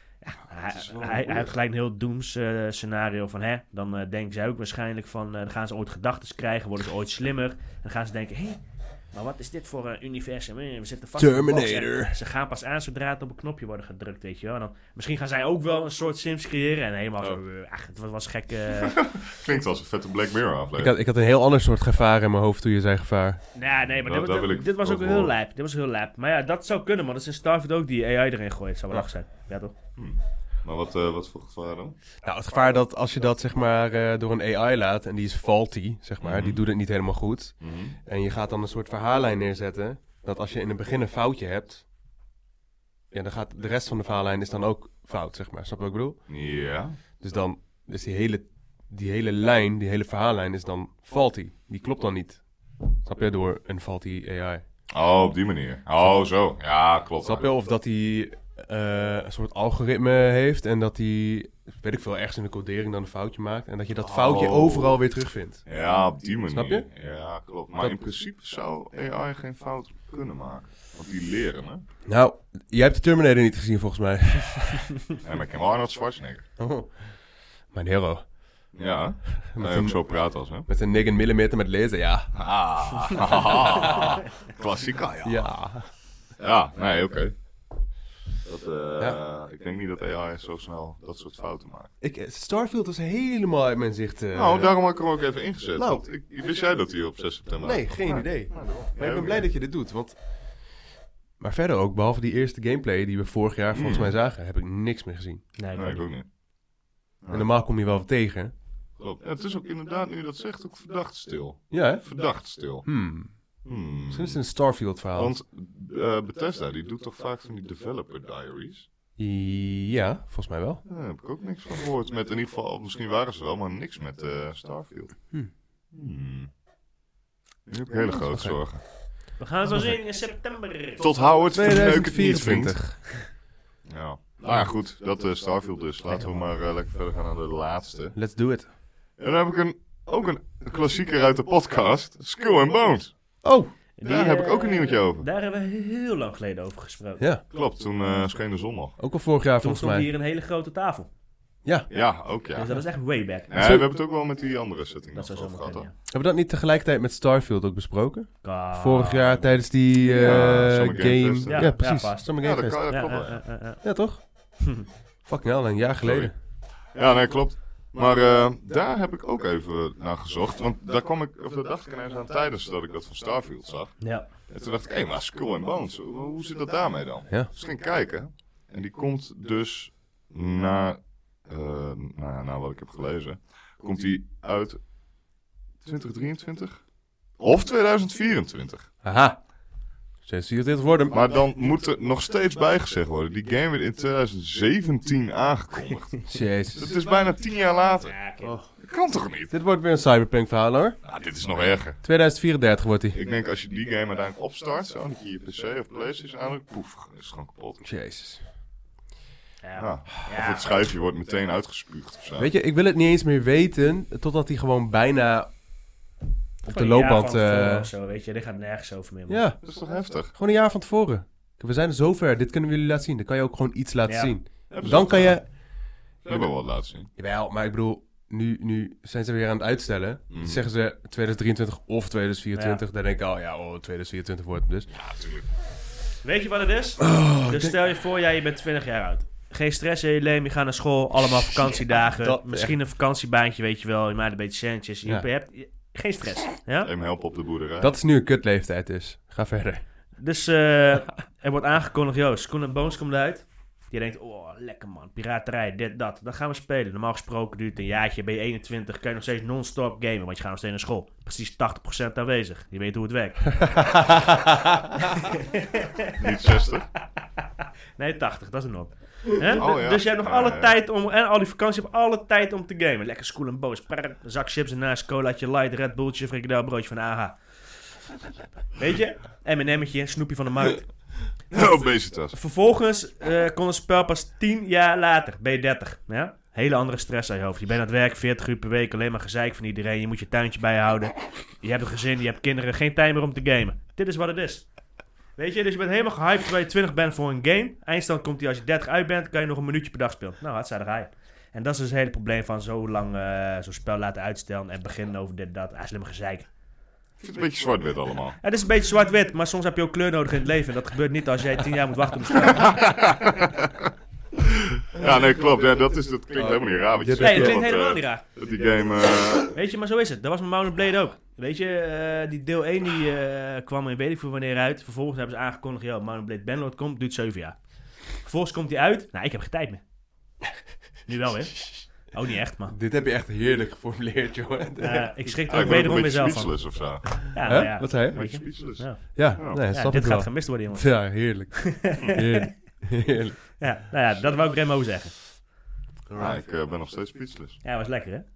Ja, hij, dat is wel hij, hij moeilijk. heeft gelijk een heel dooms eh, scenario van hè. Dan eh, denken zij ook waarschijnlijk van. eh, dan gaan ze ooit gedachten krijgen, worden ze ooit slimmer. En dan gaan ze denken: hé, maar wat is dit voor een universum? Eh, We zitten vast in een box. Terminator. En Ze gaan pas aan zodra het op een knopje worden gedrukt, weet je wel. En dan, misschien gaan zij ook wel een soort Sims creëren. En helemaal zo. Oh. eh, Ach, het was, was gek. eh, Klinkt als een vette Black Mirror Ik aflevering. had, ik had een heel ander soort gevaar in mijn hoofd toen je zei gevaar. Nee, nee, maar Dat- dit, dat dit- wil ik dit was ook ook heel horen. lap. Dit was heel lap. Maar ja, dat zou kunnen, want dat is in Starfield ook die AI erin gooit. Zou wel Ja. lach zijn. Ja, toch? Maar wat, eh, wat voor gevaar dan? Nou, het gevaar dat als je dat zeg maar eh, door een AI laat en die is faulty, zeg maar, die Mhm. doet het niet helemaal goed. Mhm. En je gaat dan een soort verhaallijn neerzetten, dat als je in het begin een foutje hebt, ja, dan gaat de rest van de verhaallijn is dan ook fout, zeg maar. Snap je wat ik bedoel? Ja. Dus dan is die hele, die hele lijn, die hele verhaallijn is dan faulty. Die klopt dan niet. Snap je? Door een faulty AI. Oh, op die manier. Oh, zo. Ja, klopt. Snap je? Of dat hij eh, een soort algoritme heeft en dat hij, weet ik veel, ergens in de codering dan een foutje maakt. En dat je dat foutje Oh. overal weer terugvindt. Ja, op die manier. Snap je? Ja, klopt. Maar Dat- in principe zou AI geen fout kunnen maken. Want die leren, hè? Nou, jij hebt de Terminator niet gezien volgens mij. En ik ken wel Arnold Schwarzenegger. Mijn hero. Ja, Met, hij ook een, zo praat als, hè? met een 9 mm met laser, ja. Ah, klassica, ja. Ja. Ja, nee, oké. Dat, eh, Ja. Ik denk niet dat AI zo snel dat soort fouten maakt. Ik, eh, Starfield was helemaal uit mijn zicht. eh. nou, daarom had ik hem ook even ingezet. Nou. want ik, wist jij dat hij op 6 september Nee, geen idee. Maar ik ben oké. blij dat je dit doet, want... Maar verder ook, behalve die eerste gameplay die we vorig jaar volgens Mm. mij zagen, heb ik niks meer gezien. Nee, Nee, nee, ik ook niet. En normaal kom je wel wat tegen. Klopt. Ja, het is ook inderdaad, nu je dat zegt, ook verdacht stil. Ja, hè? Verdacht stil. Hmm. Hmm. Misschien is het een Starfield Oh. verhaal. Want eh, Bethesda, die doet toch vaak van die developer diaries? Ja, volgens mij wel. Daar heb ik ook niks van gehoord. Met in ieder geval, misschien waren ze wel, maar niks met eh, Starfield. Hm. Hmm. Nu heb ik hele grote Oké. zorgen. We gaan het wel zien in september. Tot Howard verneuk het niet, vriend. 2024. Ja. Nou ja, goed. Dat eh, Starfield dus. Laten we maar eh, lekker verder gaan naar de laatste. Let's do it. En dan heb ik een, ook een klassieker uit de podcast. Skull and Bones. Oh! Die, Daar heb ik eh, ook een nieuwtje over. Daar hebben we heel lang geleden over gesproken. Ja, Klopt, toen eh, scheen de zon nog. ook al vorig jaar Toen volgens stond mij. hier een hele grote tafel. Ja, Ja, ook ja. Dus dat is echt way back. Nee, we hebben het ook wel met die andere setting Dat zou nog over zomaar gehad. kunnen, hoor. ja. hebben we dat niet tegelijkertijd met Starfield ook besproken? Ka- vorig jaar tijdens die eh, Ah. Ja, Summer Game game. Fest, hè? Ja, Ja, precies. ja, vast. Summer Ja, Game dat, Fest. kan, dat Ja, klopt eh, wel. eh, eh, eh. Ja, toch? Fucking hell, een jaar geleden. Ja, nee, klopt. Maar eh, daar heb ik ook even naar gezocht. Want daar kwam ik, of dat dacht ik ineens aan tijdens dat ik dat van Starfield zag. Ja. En toen dacht ik, hé, maar Skull and Bones, hoe, hoe zit dat daarmee dan? Ja. Dus ik ging kijken. En die komt dus na, eh nou ja, na wat ik heb gelezen, komt die uit 2023 of 2024. Aha. Steeds zie je dit worden. Maar dan moet er nog steeds bijgezegd worden, die game werd in 2017 aangekondigd. Jezus. Dat is bijna 10 jaar later. Ja, oké. Dat kan toch niet? Dit wordt weer een cyberpunk verhaal hoor. Nou, dit is nog erger. 2034 wordt hij. Ik denk als je die game uiteindelijk opstart, zo, dat je je PC of PlayStation aandrukt, poef, is het gewoon kapot. Jezus. Ja. Ja. Of het schuifje wordt meteen uitgespuugd of zo. Weet je, ik wil het niet eens meer weten totdat hij gewoon bijna op de Een jaar loopband... van tevoren eh, of zo, weet je. Dit gaat nergens over meer. man. ja, Dat is toch heftig? gewoon een jaar van tevoren. We zijn er zover. Dit kunnen we jullie laten zien. Dan kan je ook gewoon iets laten Ja. zien. Hebben ze Dan ook kan gedaan. je... Dat hebben we wel laten zien. Jawel, maar ik bedoel, nu, nu zijn ze weer aan het uitstellen. Mm. Dan zeggen ze 2023 of 2024. Dan denk ik al, ja, oh, 2024 wordt het dus. Ja, natuurlijk. Weet je wat het is? Oh, dus stel je voor, jij je bent 20 jaar oud. Geen stress in je leven, je gaat naar school, allemaal vakantiedagen. dat- Misschien een vakantiebaantje, weet je wel. Je maakt een beetje centjes. Je Ja. hebt, je- Geen stress. Ja? Neem helpen op de boerderij. Dat is nu een kutleeftijd dus. Ga verder. Dus eh, er wordt aangekondigd, joh, Schoen en Bones komt uit. Je denkt, oh, lekker man, piraterij, dit, dat. Dat gaan we spelen. Normaal gesproken duurt het een jaartje, ben je 21, kun je nog steeds non-stop gamen, want je gaat nog steeds naar school. Precies 80% aanwezig. Je weet hoe het werkt. Niet 60. Nee, 80, dat is een op. Hè? Oh, ja. Dus je hebt nog Ja, alle ja. tijd om, en al die vakantie, je hebt alle tijd om te gamen. Lekker school en boos. Prrr, zak chips ernaast, colaatje light, Red Bulltje, frikadelbroodje van de AH. Weet je? M&M'tje, snoepje van de markt. Obesitas. Vervolgens eh, kon het spel pas 10 jaar later, ben je 30. Ja? Hele andere stress aan je hoofd. Je bent aan het werk 40 uur per week, alleen maar gezeik van iedereen. Je moet je tuintje bijhouden. Je hebt een gezin, je hebt kinderen, geen tijd meer om te gamen. Dit is wat het is. Weet je, dus je bent helemaal gehyped terwijl je 20 bent voor een game. Eindstand komt hij als je 30 uit bent, kan je nog een minuutje per dag spelen. Nou, hartstikke raai. En dat is dus het hele probleem van zo lang eh, zo'n spel laten uitstellen en beginnen over dit, dat. Ah, slimme gezeik. Het is een beetje zwart-wit allemaal. Het is een beetje zwart-wit, maar soms heb je ook kleur nodig in het leven. En dat gebeurt niet als jij 10 jaar moet wachten op een spel. Ja, nee, klopt. Ja, dat, is, dat klinkt helemaal niet raar. Wat je Nee, zegt, Nee, dat want, klinkt eh, helemaal niet raar. Dat die game... eh, Weet je, maar zo is het. Dat was met Mountain Blade ook. Weet je, eh, die deel 1 die, eh, kwam in weet ik veel wanneer uit. Vervolgens hebben ze aangekondigd, joh, Mountain Blade Bandlord komt, duurt 7 jaar. Vervolgens komt die uit. Nou, ik heb geen tijd meer. nu wel weer. Ook niet echt, man. Dit heb je echt heerlijk geformuleerd, jongen. ik schrik er ja, ook ik ben wederom ook weer een beetje zelf van. speechless of zo. Ja, Hè? nou ja. Wat zei je? Een Weet je? beetje speechless. Ja. Ja, nee, Ja, snap dit ik gaat wel. gemist worden, jongens. Ja, heerlijk. Heerlijk. heerlijk. Ja, nou ja, dat wou ik Remo zeggen. Ja, ik eh, ben nog steeds speechless. Ja, was lekker, hè?